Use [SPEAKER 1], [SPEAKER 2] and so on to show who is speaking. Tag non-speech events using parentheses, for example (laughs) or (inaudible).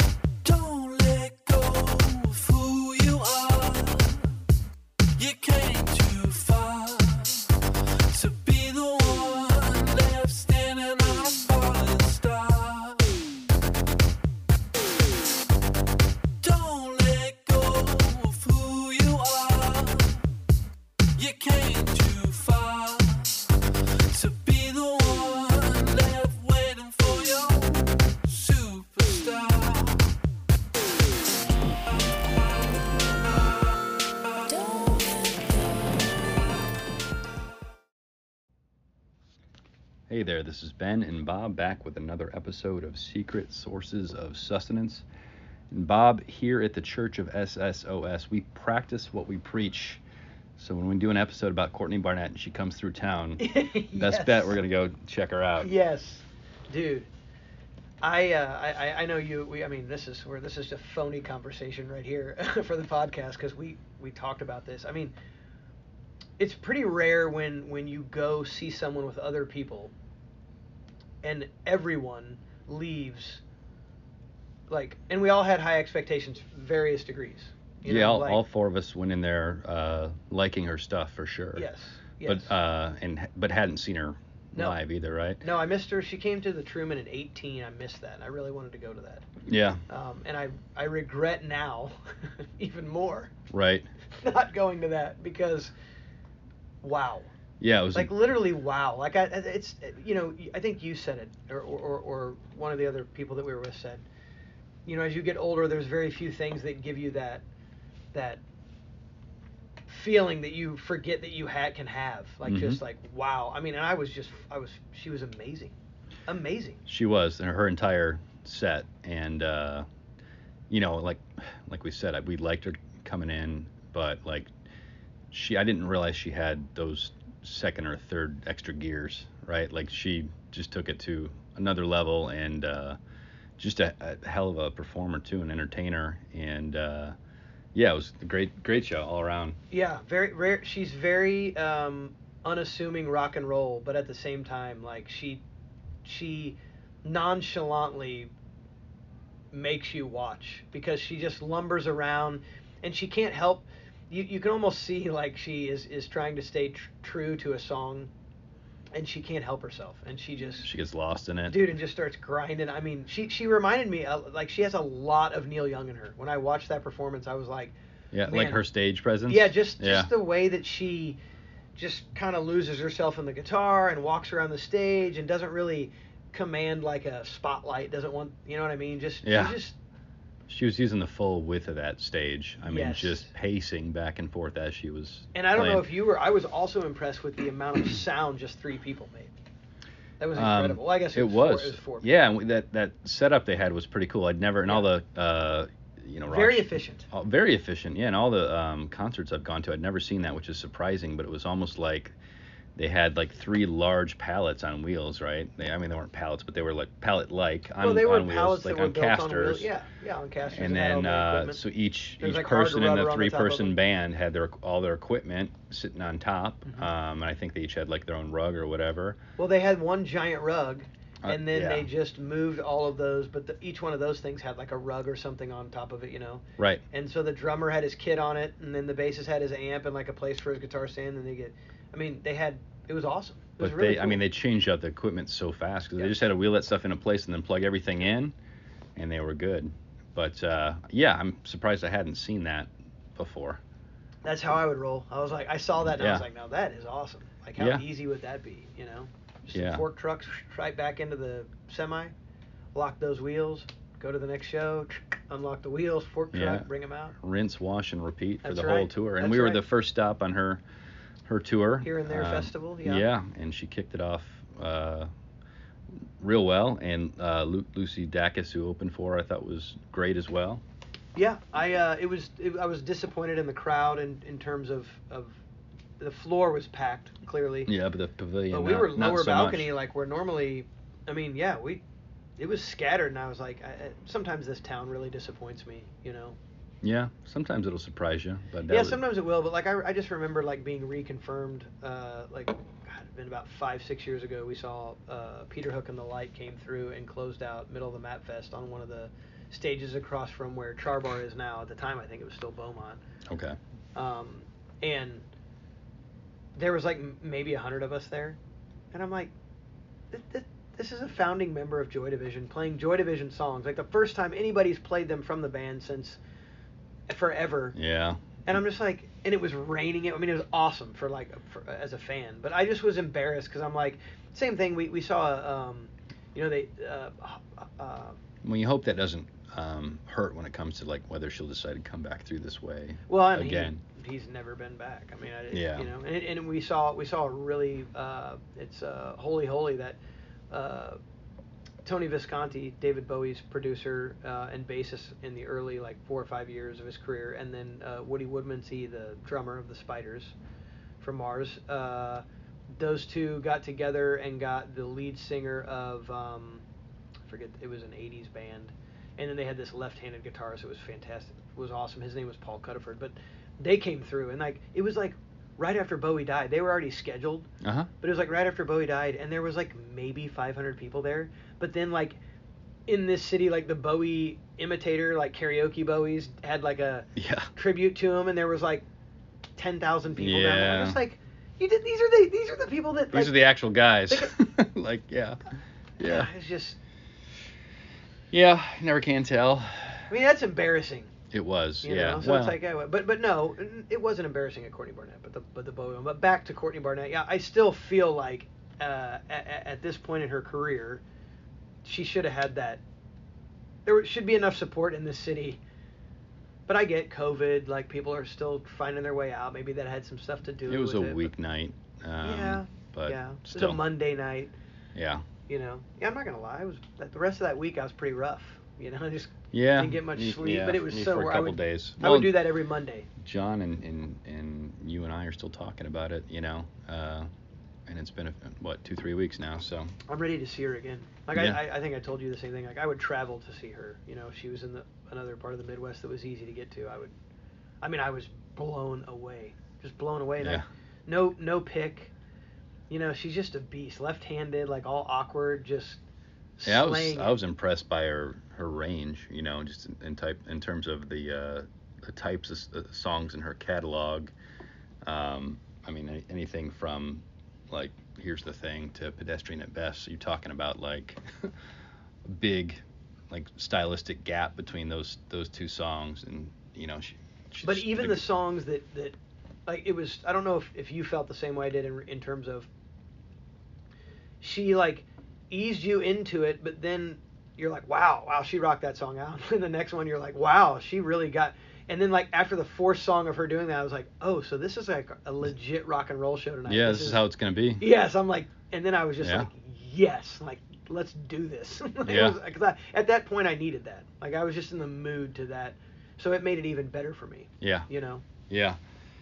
[SPEAKER 1] Don't let go of who you are. You came too far to be the one left standing on a falling star. Don't let go of who you are. You came too far to be the one left waiting for your superstar.
[SPEAKER 2] Hey there, this is Ben and Bob back with another episode of Secret Sources of Sustenance. And Bob, here at the Church of SSOS, we practice what we preach. So when we do an episode about Courtney Barnett and she comes through
[SPEAKER 3] (laughs)
[SPEAKER 2] town,
[SPEAKER 3] Yes.
[SPEAKER 2] best bet we're going to go check her out.
[SPEAKER 3] Yes, dude. I, uh, I I- I know you. We I mean this is where this is a phony conversation right here (laughs) for the podcast because we we talked about this. I mean, it's pretty rare when when you go see someone with other people, and everyone leaves. Like, and we all had high expectations, various degrees. you
[SPEAKER 2] yeah,
[SPEAKER 3] know,
[SPEAKER 2] all,
[SPEAKER 3] like-
[SPEAKER 2] all four of us went in there uh, liking her stuff for sure.
[SPEAKER 3] Yes. Yes.
[SPEAKER 2] But uh, and but hadn't seen her
[SPEAKER 3] No.
[SPEAKER 2] live either, right?
[SPEAKER 3] no, I missed her. She came to the Truman at 18. I missed that. I really wanted to go to that.
[SPEAKER 2] Yeah,
[SPEAKER 3] um, and I I regret now (laughs) even more (laughs)
[SPEAKER 2] right.
[SPEAKER 3] not going to that because wow
[SPEAKER 2] Yeah, it was
[SPEAKER 3] like literally wow like I I- it's you know I think you said it or or, or or one of the other people that we were with said you know as you get older there's very few things that give you that that feeling that you forget that you had can have like
[SPEAKER 2] Mhm.
[SPEAKER 3] just like wow I mean and I was just I was she was amazing amazing
[SPEAKER 2] She was, and her entire set, and uh, you know, like like we said, I- we liked her coming in, but like she, I didn't realize she had those second or third extra gears, right? Like she just took it to another level, and uh, just a, a hell of a performer too, an entertainer, and uh, yeah, it was a great great show all around.
[SPEAKER 3] Yeah, very rare. She's very um, unassuming rock and roll, but at the same time, like she, she nonchalantly makes you watch because she just lumbers around, and she can't help. You you can almost see like she is is trying to stay tr- true to a song, and she can't help herself, and she just
[SPEAKER 2] She gets lost in it.
[SPEAKER 3] dude and just starts grinding. I mean, she she reminded me of, like she has a lot of Neil Young in her. When I watched that performance, I was like.
[SPEAKER 2] yeah, like
[SPEAKER 3] man.
[SPEAKER 2] her stage presence.
[SPEAKER 3] Yeah, just just
[SPEAKER 2] yeah.
[SPEAKER 3] the way that she just kind of loses herself in the guitar and walks around the stage and doesn't really command like a spotlight. Doesn't want you know what I mean? Just she's
[SPEAKER 2] Yeah.
[SPEAKER 3] just
[SPEAKER 2] She was using the full width of that stage. I mean,
[SPEAKER 3] Yes.
[SPEAKER 2] just pacing back and forth as she was.
[SPEAKER 3] and I don't know
[SPEAKER 2] playing.
[SPEAKER 3] if you were. I was also impressed with the amount of sound just three people made. That was
[SPEAKER 2] Um,
[SPEAKER 3] incredible. well, I guess it, was, Four, it was four. people.
[SPEAKER 2] yeah, and we- that that setup they had was pretty cool. I'd never, and all the, uh, you know, rock
[SPEAKER 3] Very
[SPEAKER 2] sh-
[SPEAKER 3] efficient.
[SPEAKER 2] all- very efficient. Yeah, and all the um, concerts I've gone to, I'd never seen that, which is surprising. But it was almost like they had like three large pallets on wheels, right? They, I mean, they weren't pallets, but they were like pallet-like on,
[SPEAKER 3] well, they were
[SPEAKER 2] on wheels,
[SPEAKER 3] pallets
[SPEAKER 2] like
[SPEAKER 3] that were
[SPEAKER 2] on
[SPEAKER 3] built
[SPEAKER 2] casters.
[SPEAKER 3] on wheels. Yeah, yeah, on casters.
[SPEAKER 2] and
[SPEAKER 3] had all
[SPEAKER 2] then
[SPEAKER 3] the
[SPEAKER 2] uh,
[SPEAKER 3] equipment.
[SPEAKER 2] so each
[SPEAKER 3] There's,
[SPEAKER 2] each
[SPEAKER 3] like, hard
[SPEAKER 2] person in
[SPEAKER 3] rubber
[SPEAKER 2] the
[SPEAKER 3] on the
[SPEAKER 2] three
[SPEAKER 3] top of
[SPEAKER 2] person
[SPEAKER 3] them.
[SPEAKER 2] band had their all their equipment sitting on top
[SPEAKER 3] Mm-hmm.
[SPEAKER 2] um, and i think they each had like their own rug or whatever
[SPEAKER 3] Well, they had one giant rug,
[SPEAKER 2] Uh,
[SPEAKER 3] and then they
[SPEAKER 2] yeah.
[SPEAKER 3] just moved all of those. But the, each one of those things had like a rug or something on top of it, you know.
[SPEAKER 2] right
[SPEAKER 3] And so the drummer had his kit on it, and then the bassist had his amp and like a place for his guitar stand. And they get, I mean, they had it was awesome. It was
[SPEAKER 2] but
[SPEAKER 3] really
[SPEAKER 2] they i mean
[SPEAKER 3] cool.
[SPEAKER 2] they changed out the equipment so fast because
[SPEAKER 3] Yeah.
[SPEAKER 2] they just had to wheel that stuff into place and then plug everything in and they were good but uh, yeah i'm surprised i hadn't seen that before
[SPEAKER 3] that's how I would roll. I was like, I saw that, and I was
[SPEAKER 2] Yeah.
[SPEAKER 3] like, now that is awesome. Like, how
[SPEAKER 2] Yeah.
[SPEAKER 3] easy would that be? You know, just
[SPEAKER 2] Yeah.
[SPEAKER 3] fork trucks right back into the semi, lock those wheels, go to the next show, unlock the wheels, fork truck,
[SPEAKER 2] Yeah.
[SPEAKER 3] bring them out
[SPEAKER 2] rinse wash and repeat for
[SPEAKER 3] That's
[SPEAKER 2] the whole
[SPEAKER 3] right.
[SPEAKER 2] tour and
[SPEAKER 3] That's
[SPEAKER 2] we were
[SPEAKER 3] right.
[SPEAKER 2] the first stop on her her tour
[SPEAKER 3] here and there
[SPEAKER 2] Um,
[SPEAKER 3] festival. Yeah.
[SPEAKER 2] Yeah, and she kicked it off uh, real well. And uh, Lu- Lucy Dacus, who opened for her, I thought was great as well.
[SPEAKER 3] Yeah, I uh, it was it, I was disappointed in the crowd in, in terms of, of the floor was packed clearly.
[SPEAKER 2] Yeah, but the pavilion.
[SPEAKER 3] but we
[SPEAKER 2] not-
[SPEAKER 3] were
[SPEAKER 2] not
[SPEAKER 3] lower
[SPEAKER 2] so much.
[SPEAKER 3] balcony like we're normally. I mean, yeah, we it was scattered, and I was like, I, I- sometimes this town really disappoints me, you know.
[SPEAKER 2] Yeah, sometimes it'll surprise you, but that
[SPEAKER 3] yeah,
[SPEAKER 2] was-
[SPEAKER 3] sometimes it will, but like I, I just remember like being reconfirmed, uh, like God, it'd been about five six years ago. We saw uh, Peter Hook and the Light came through and closed out middle of the Map Fest on one of the stages across from where Charbar is now. At the time, I think it was still Beaumont,
[SPEAKER 2] okay.
[SPEAKER 3] um, and there was like m- maybe a hundred of us there, and I'm like, "Th- th- this is a founding member of Joy Division playing Joy Division songs, like the first time anybody's played them from the band since forever
[SPEAKER 2] Yeah.
[SPEAKER 3] and I'm just like, and it was raining. It. I mean, it was awesome for like for, as a fan, but I just was embarrassed because I'm like, same thing. We we saw, um, you know, they, uh, uh,
[SPEAKER 2] Well, you hope that doesn't um, hurt when it comes to like whether she'll decide to come back through this way.
[SPEAKER 3] well, I mean,
[SPEAKER 2] again.
[SPEAKER 3] he's never been back. I mean, I,
[SPEAKER 2] Yeah.
[SPEAKER 3] you know, and, and we saw we saw a really, uh, it's uh, holy holy that. Uh, Tony Visconti, David Bowie's producer uh, and bassist in the early like four or five years of his career, and then uh, Woody Woodmansee, the drummer of the Spiders from Mars. Uh, those two got together and got the lead singer of um, I forget it was an '80s band, and then they had this left-handed guitarist. It was fantastic. It was awesome. His name was Paul Cuddiford, but they came through and like it was like right after Bowie died. They were already scheduled.
[SPEAKER 2] Uh huh.
[SPEAKER 3] But it was like right after Bowie died, and there was like maybe 500 people there. But then like in this city, like the Bowie imitator, like karaoke Bowies, had like a
[SPEAKER 2] Yeah.
[SPEAKER 3] tribute to him, and there was like 10,000 people down there. I'm
[SPEAKER 2] Yeah.
[SPEAKER 3] just like, you did. These are the these are the people that.
[SPEAKER 2] These
[SPEAKER 3] like-
[SPEAKER 2] are the actual guys.
[SPEAKER 3] Like-
[SPEAKER 2] (laughs) like yeah. Yeah.
[SPEAKER 3] It's just.
[SPEAKER 2] Yeah. Never can tell.
[SPEAKER 3] I mean, that's embarrassing.
[SPEAKER 2] It was.
[SPEAKER 3] You
[SPEAKER 2] yeah.
[SPEAKER 3] Know? So
[SPEAKER 2] well,
[SPEAKER 3] it's like, I, but but no, it wasn't embarrassing at Courtney Barnett, but the but the Bowie one. But back to Courtney Barnett. Yeah, I still feel like uh, at, at this point in her career, she should have had that. There should be enough support in this city. But I get COVID. Like people are still finding their way out. Maybe that had some stuff to do.
[SPEAKER 2] it was a
[SPEAKER 3] with it, but-
[SPEAKER 2] weeknight. Um,
[SPEAKER 3] yeah.
[SPEAKER 2] But
[SPEAKER 3] yeah. It
[SPEAKER 2] still.
[SPEAKER 3] was a Monday night.
[SPEAKER 2] Yeah.
[SPEAKER 3] You know. Yeah, I'm not gonna lie. I was that, the rest of that week I was pretty rough. You know, (laughs) I just
[SPEAKER 2] Yeah.
[SPEAKER 3] didn't get much
[SPEAKER 2] y-
[SPEAKER 3] sleep,
[SPEAKER 2] yeah,
[SPEAKER 3] but it was
[SPEAKER 2] y-
[SPEAKER 3] so.
[SPEAKER 2] for a
[SPEAKER 3] wor- I
[SPEAKER 2] couple
[SPEAKER 3] would,
[SPEAKER 2] days.
[SPEAKER 3] I
[SPEAKER 2] Well,
[SPEAKER 3] would do that every Monday.
[SPEAKER 2] John and, and and you and I are still talking about it, you know, uh, and it's been a, what two three weeks now. So
[SPEAKER 3] I'm ready to see her again. Like
[SPEAKER 2] Yeah.
[SPEAKER 3] I, I, I think I told you the same thing. Like I would travel to see her. You know, if she was in the another part of the Midwest that was easy to get to. I would. I mean, I was blown away, just blown away. Like,
[SPEAKER 2] Yeah.
[SPEAKER 3] No, no pick. You know, she's just a beast. Left-handed, like all awkward, just.
[SPEAKER 2] yeah, I was
[SPEAKER 3] slaying
[SPEAKER 2] I
[SPEAKER 3] it.
[SPEAKER 2] was impressed by her her range, you know, just in, in type in terms of the uh, the types of s- uh, songs in her catalog. Um, I mean, any- anything from like here's the thing to pedestrian at best. So you're talking about like (laughs) big like stylistic gap between those those two songs, and you know she. she
[SPEAKER 3] but
[SPEAKER 2] she
[SPEAKER 3] even
[SPEAKER 2] did a-
[SPEAKER 3] the songs that that like it was i don't know if, if you felt the same way i did in, in terms of she like eased you into it but then you're like wow wow she rocked that song out (laughs) and the next one you're like wow she really got and then like after the fourth song of her doing that i was like oh so this is like a legit rock and roll show tonight
[SPEAKER 2] yeah, this is how it's gonna be.
[SPEAKER 3] yes i'm like and then i was just
[SPEAKER 2] Yeah.
[SPEAKER 3] like yes like let's do this (laughs) It
[SPEAKER 2] Yeah.
[SPEAKER 3] was- 'cause I, at that point i needed that like i was just in the mood to that so it made it even better for me
[SPEAKER 2] Yeah,
[SPEAKER 3] you know
[SPEAKER 2] yeah.